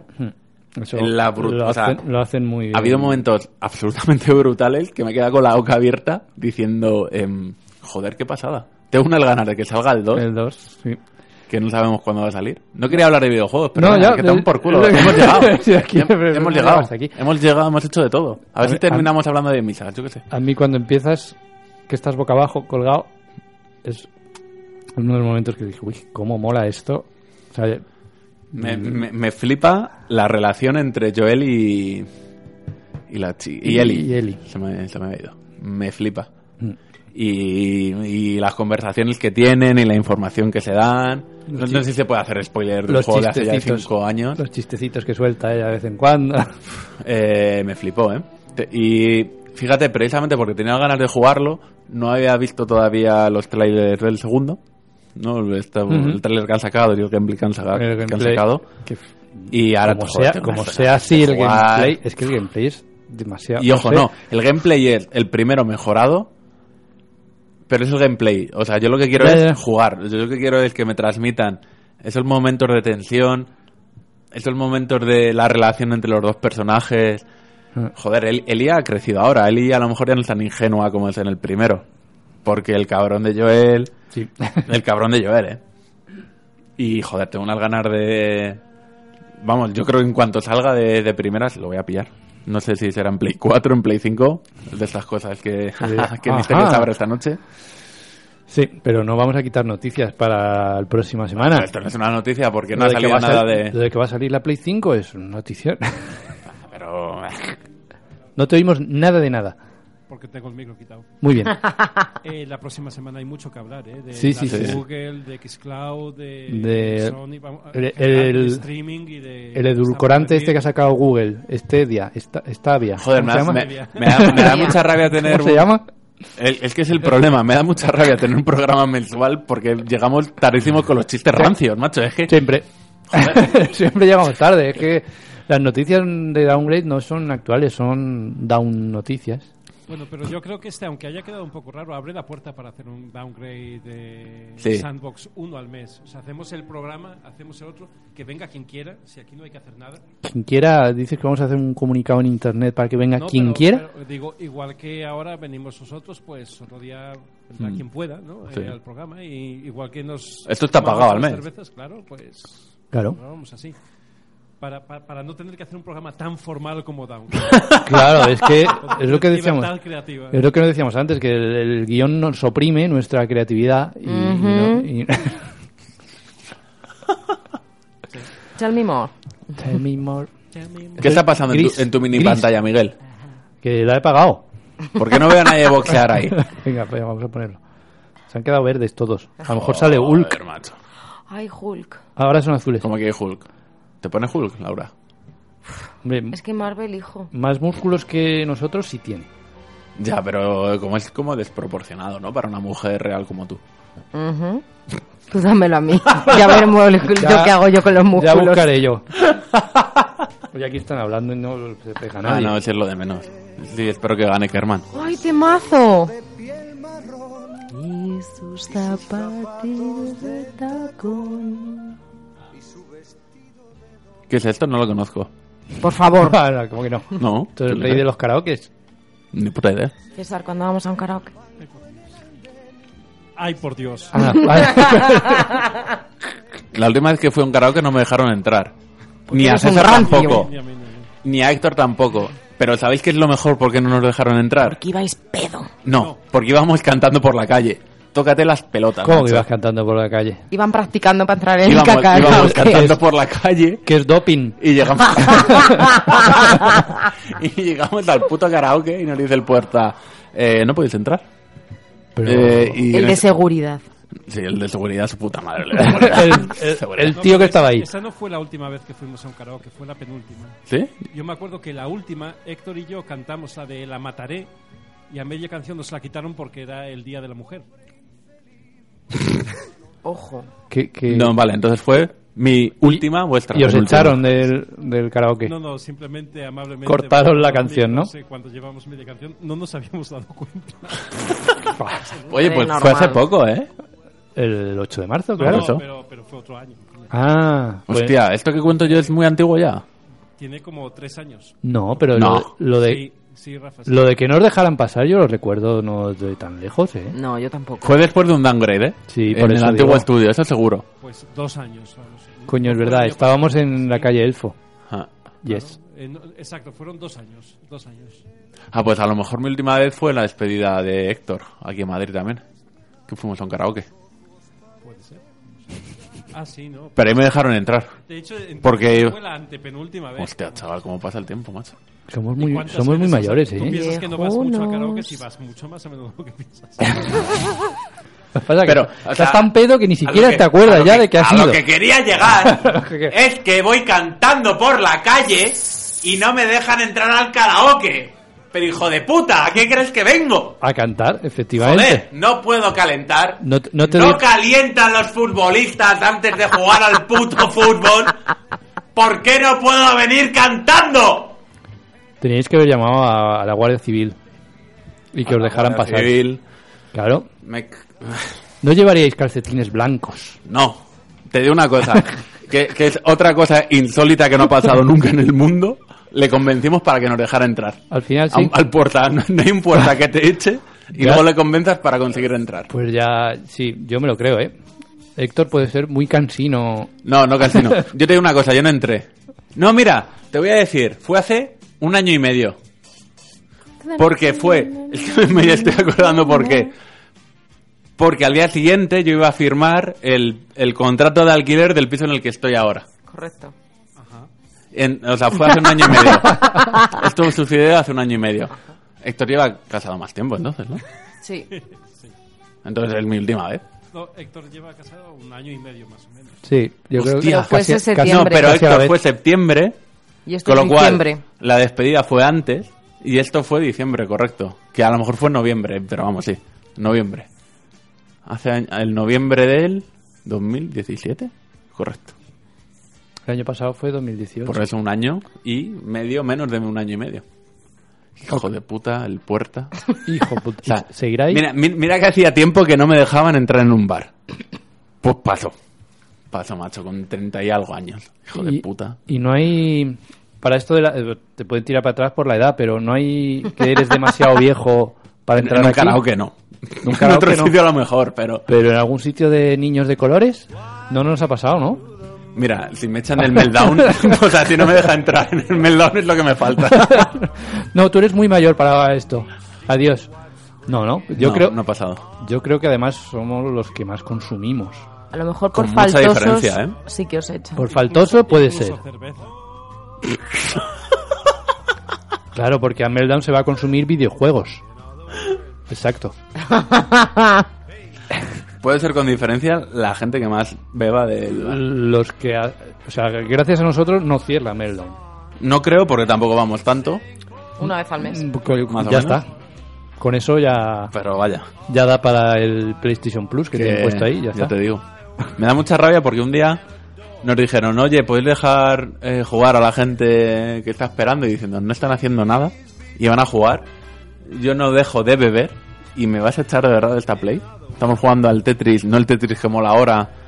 Eso la brut- lo, o sea, hacen, lo hacen muy bien. Ha habido momentos absolutamente brutales que me he quedado con la boca abierta diciendo, em, joder, qué pasada. Tengo unas ganas de que salga el 2, El 2, sí. que no sabemos cuándo va a salir. No quería hablar de videojuegos, pero No, nada, ya, que estamos por culo. es lo que- Hemos llegado. Sí, aquí, Hem- pero- hemos, pero llegado. hasta aquí. hemos llegado, hemos hecho de todo. A ver A si ver, terminamos hablando de misa, yo qué sé. A mí cuando empiezas, que estás boca abajo, colgado, es uno de los momentos que dije, uy, cómo mola esto. O sea, Mm. Me, me- me flipa la relación entre Joel y. Y, la chi- y Y- Eli. y Eli. Se me, se me ha ido. Me flipa. Mm. Y, y las conversaciones que tienen y la información que se dan. No, no sé si se puede hacer spoiler del Los juego de hace ya chistecitos. 5 años. los chistecitos que suelta ella de vez en cuando. Eh, me flipó, ¿eh? Te- Y fíjate, precisamente porque tenía ganas de jugarlo, no había visto todavía los trailers del segundo. ¿no? Esta- Ujú. El trailer que han sacado, yo que han, que han saca- El que han gameplay. sacado. Que- Y ahora como joder, sea, tengo como unas sea ganas así de el jugar. gameplay, es que el gameplay es demasiado. Y ojo, sé, no, el gameplay es el primero mejorado, pero es el gameplay. O sea, yo lo que quiero Ya, es ya, ya. jugar. Yo lo que quiero es que me transmitan esos momentos de tensión, esos momentos de la relación entre los dos personajes. Ah. Joder, El- Eli ha crecido ahora. Eli a lo mejor ya no es tan ingenua como es en el primero. Porque el cabrón de Joel. sí. El cabrón de llover, ¿eh? Y joder, tengo unas ganas de... Vamos, yo creo que en cuanto salga de, de primeras lo voy a pillar. No sé si será en Play 4, en Play 5, es de estas cosas que, que Ajá. misterios habrá esta noche. Sí, pero no vamos a quitar noticias para la próxima semana. Esto no es una noticia porque no Lo ha de que salido va a nada salir- lo de... de que va a salir la Play 5 es una noticia. Pero... No te oímos nada de nada. Porque tengo el micro quitado. Muy bien. Eh, la próxima semana hay mucho que hablar, ¿eh? De Sí, la sí, sí, sí. Google, de Xcloud, de, De- Sony, vamos, el- en general, el- de streaming y de... El edulcorante este que ha sacado Google, Stadia, esta, Stavia. Joder, me ¿cómo se da, llama? me- me da- me da mucha rabia tener... ¿Cómo se llama? El- es que es el problema, me da mucha rabia tener un programa mensual porque llegamos tardísimos con los chistes rancios, macho. Es que... Siempre. Siempre llegamos tarde. Es que las noticias de downgrade no son actuales, son down noticias. Bueno, pero yo creo que este, aunque haya quedado un poco raro, abre la puerta para hacer un downgrade de Sí. Sandbox uno al mes. O sea, hacemos el programa, hacemos el otro, que venga quien quiera, si aquí no hay que hacer nada. Quien quiera, dices que vamos a hacer un comunicado en internet para que venga No, quien pero- quiera. pero digo, igual que ahora venimos nosotros, pues otro día vendrá Mm. quien pueda, ¿no? Eh, Sí. al programa. Y igual que nos. Esto está tomamos pagado al las mes. cervezas, claro, pues. Claro. Vamos así. Para, para, para no tener que hacer un programa tan formal como Down. Claro, es que es lo que decíamos. Libertad creativa. Es lo que nos decíamos antes, que el, el guión nos oprime nuestra creatividad y, no- y- Tell me more. Tell me more. ¿Qué está pasando en tu, Gris, en tu mini gris. pantalla, Miguel? Que la he pagado. ¿Por qué no veo a nadie boxear ahí? Venga, pues vamos a ponerlo. Se han quedado verdes todos. A lo mejor sale Hulk. Joder, macho. Ay, Hulk. Ahora son azules. ¿Cómo que Hulk? ¿Te pone Hulk, Laura? Hombre, Es que Marvel, hijo. más músculos que nosotros sí tiene. Ya, pero como es como desproporcionado, ¿no? Para una mujer real como tú. Ujú. Tú dámelo a mí. Ya veremos el- yo qué hago yo con los Ya músculos. buscaré yo. Oye, aquí están hablando y no se pega Ah, nadie. no, eso es lo de menos. Sí, espero que gane Kerman. ¡Ay, temazo! Y sus zapatillas de tacón. ¿Qué es esto? No lo conozco. Por favor, Ah, no, ¿cómo que no? No. Esto es el rey de los karaokes. Ni puta idea. César, cuando vamos a un karaoke. Ay, por Dios. Ah, vale. La última vez que fui a un karaoke no me dejaron entrar. Pues Ni a eres un César rancio. tampoco. Ni a mí, ni a mí. Ni a Héctor tampoco. Pero ¿sabéis qué es lo mejor por qué no nos dejaron entrar? Aquí vais pedo. No, porque íbamos cantando por la calle. Tócate las pelotas. ¿Cómo que macho. ibas cantando por la calle? Iban practicando para entrar en el íbamos, karaoke. íbamos cantando por la calle Que es doping. y llegamos y llegamos al puto karaoke y nos dice el puerta eh, no podéis entrar Pero... Eh, y El en de ese- seguridad. sí, el de seguridad su puta madre el de seguridad. El- el- Seguridad. el- tío que pero estaba esa- ahí. Esa no fue la última vez que fuimos a un karaoke, fue la penúltima. ¿Sí? Yo me acuerdo que la última, Héctor y yo cantamos la de La Mataré y a media canción nos la quitaron porque era el Día de la Mujer. Ojo. que, que- no vale entonces fue mi última vuestra y os penúltima. echaron del, del karaoke. No, no, simplemente amablemente. Cortaron la porque canción, ¿no? sé, cuando llevamos media canción no nos habíamos dado cuenta. oye pues Normal. fue hace poco eh El 8 de marzo, Por claro. eso. No, pero, pero fue otro año. Ah, pues- hostia esto que cuento yo es muy antiguo ya Tiene como tres años. No, pero No. Lo, lo de Sí, Sí, Rafa. sí. Lo de que nos dejaran pasar, yo lo recuerdo no de tan lejos, ¿eh? No, yo tampoco. Fue después de un downgrade, ¿eh? Sí, por en el eso antiguo digo. estudio, eso seguro. Pues dos años. vamos. Coño, es Un verdad, año estábamos pasado, en sí. la calle Elfo. Ah. Yes. Eh, no, exacto, fueron dos años. Dos años. Ah, pues a lo mejor mi última vez fue la despedida de Héctor, aquí en Madrid también. Que fuimos a un karaoke. Puede ser. Ah, sí, ¿no? Pero ahí me dejaron entrar. De hecho, en- Porque- fue la antepenúltima vez. Hostia, chaval, cómo pasa el tiempo, macho. Somos ¿Y muy, cuántas somos muy veces has- mayores, Tú ¿eh? piensas que no vas mucho a karaoke Viejonos. si vas mucho más a menudo que piensas. Lo que pasa es que Pero, o estás sea, tan pedo que ni A siquiera lo que- te a acuerdas lo ya de que has a ido. Lo que quería llegar que- es que voy cantando por la calle y no me dejan entrar al karaoke. Pero hijo de puta, ¿a qué crees que vengo? A cantar, efectivamente. Joder, no puedo calentar. No te- no te di- calientan los futbolistas antes de jugar al puto fútbol. ¿Por qué no puedo venir cantando? Teníais que haber llamado a, a la Guardia Civil y que os dejaran pasar. Claro. Me c- No llevaríais calcetines blancos. No, te digo una cosa, que, que es otra cosa insólita que no ha pasado nunca en el mundo. Le convencimos para que nos dejara entrar. Al final A un- sí. al puerta, no, no hay un puerta que te eche y Ya. luego le convenzas para conseguir entrar. Pues ya, sí, yo me lo creo, ¿eh? Héctor puede ser muy cansino. No, no, casi no. Yo te digo una cosa, yo no entré. No, mira, te voy a decir, fue hace un año y medio. Porque fue, es que me estoy acordando por qué. Porque al día siguiente yo iba a firmar el, el contrato de alquiler del piso en el que estoy ahora. Correcto. En- o sea, fue hace un año y medio. Esto sucedió hace un año y medio. Héctor lleva casado más tiempo entonces, ¿no? Sí. Entonces es mi última vez. No, Héctor lleva casado un año y medio más o menos. Sí, yo creo que Hostia. Pero casi- fue ese casi- No, septiembre. pero casi a la Héctor vez. fue septiembre, Y esto con es lo cual diciembre. la despedida fue antes y esto fue diciembre, correcto. Que a lo mejor fue noviembre, pero vamos, sí, noviembre. Hace año- el noviembre del 2017, correcto. El año pasado fue 2018. Por eso un año y medio, menos de un año y medio. Hijo de puta, el puerta. Hijo puta. O sea, ¿Seguirá ahí? Mira, mi- mira que hacía tiempo que no me dejaban entrar en un bar. Pues paso. Paso, macho, con 30 y algo años. Hijo de Y- puta. Y no hay... Para esto de la- eh, te pueden tirar para atrás por la edad, pero no hay que eres demasiado viejo para En, entrar en un aquí. karaoke no. En un en karaoke otro no. sitio a lo mejor, pero... Pero en algún sitio de niños de colores no nos ha pasado, ¿no? Mira, si me echan el meltdown... o sea, si no me deja entrar en el meltdown es lo que me falta. no, tú eres muy mayor para esto. Adiós. No, no. Yo No, creo No ha pasado. yo creo que además somos los que más consumimos. A lo mejor por Con mucha faltosos diferencia, ¿eh? sí que os echan. Por faltoso puede ser. Incluso cerveza. Claro, porque a Meltdown se va a consumir videojuegos. Exacto. Puede ser con diferencia la gente que más beba del... bar. Los que... ha- o sea, gracias a nosotros no cierra Meltdown. No creo porque tampoco vamos tanto, Una vez al Mm. mes. Pues, Más o ya menos. está. Con eso ya, pero vaya. ya da para el PlayStation Plus que, tienen puesto ahí. Ya está. te digo. Me da mucha rabia porque un día nos dijeron, oye, ¿podéis dejar eh, jugar a la gente que está esperando? Y diciendo, no están haciendo nada y van a jugar. Yo no dejo de beber y me vas a echar de verdad de esta play. Estamos jugando al Tetris, no el Tetris que mola ahora,